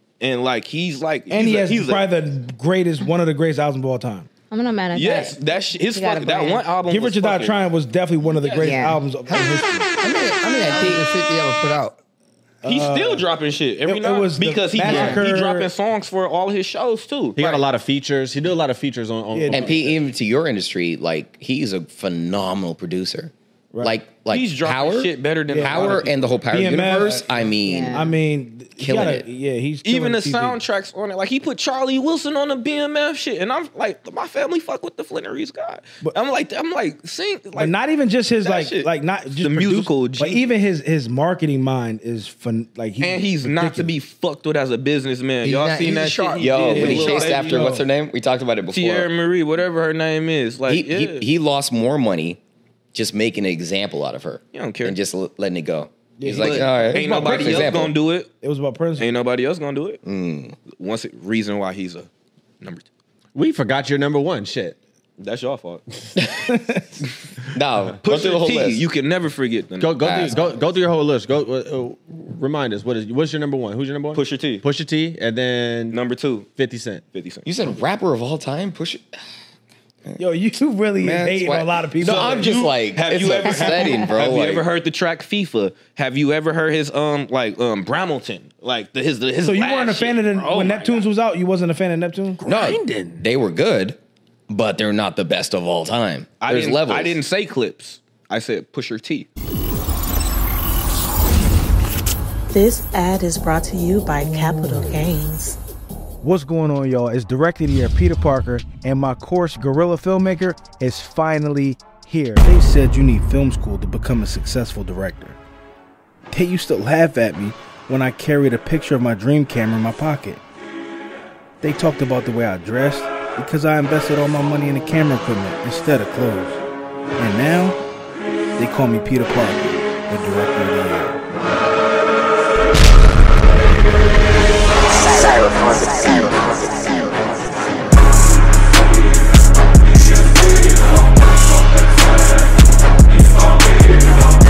And like he's like, he's and he a- has he's a- probably the greatest, one of the greatest albums of all time. I'm not mad at yes, that. that shit, his He got a fucking that brand. one album. Give was Rich or Die fucking- Trying was definitely one of the greatest Yeah. albums of all history. I mean, I mean, that biggest 50 ever put out. He's still dropping shit every uh, it night was the because he, he Massacre- dropping songs for all his shows too. He got a Like, lot of features. He did a lot of features on. on, Yeah, on- And Pete, even to your industry, like he's a phenomenal producer. Like like He's dropping power, shit better than a lot of power people. and the whole power BMF. universe. I mean, Yeah. I mean, th- he Killing got it. a, yeah, he's even killing the TV. soundtracks on it. Like he put Charlie Wilson on the BMF shit, and I'm like, my family fuck with the Flannery's guy. But I'm like, I'm like, sing like But not even just his That like, shit- like not just the produce- musical but genius. even his his marketing mind is fun. Like, he, And he's not to be fucked with as a businessman. He's Y'all not- seen he's that sharp. shit? he yo, did? when he Little chased baby, after yo. what's her name? We talked about it Tierra before. Marie, whatever her name is. Like, He, yeah. he he lost more money just making an example out of her. He don't care. and just l- letting it go. He's But like, all right, ain't my nobody perfect else example. Mm. gonna do it. It was about Prince. Ain't nobody else gonna do it. Once it, reason why he's a number two. we forgot your number one shit. That's your fault. No, go through the Pusha whole T, list. you can never forget the Go go Ah. through, go go through your whole list. Go uh, uh, remind us what is what's your number one? Who's your number one? Pusha T. Pusha T, and then Number two, Fifty Cent. 50 Cent. You said rapper of all time? Push it. Yo, you really Man, that's hate why- on a lot of people. No, I'm just like, have it's you ever- upsetting, bro. Have like, you ever heard the track FIFA? Have you ever heard his um like um Bramilton? Like the, his the, his so you last weren't a shit, fan of the, bro. when Oh My Neptunes was out. You wasn't a fan of Neptune. No, they were good, but they're not the best of all time. I There's didn't, levels. I didn't say clips. I said Pusher T. This ad is brought to you by Capital Gains. What's going on, y'all? It's directed here, Peter Parker, and my course, Guerrilla Filmmaker, is finally here. They said you need film school to become a successful director. They used to laugh at me when I carried a picture of my dream camera in my pocket. They talked about the way I dressed because I invested all my money in the camera equipment instead of clothes. And now, they call me Peter Parker, the director of the year.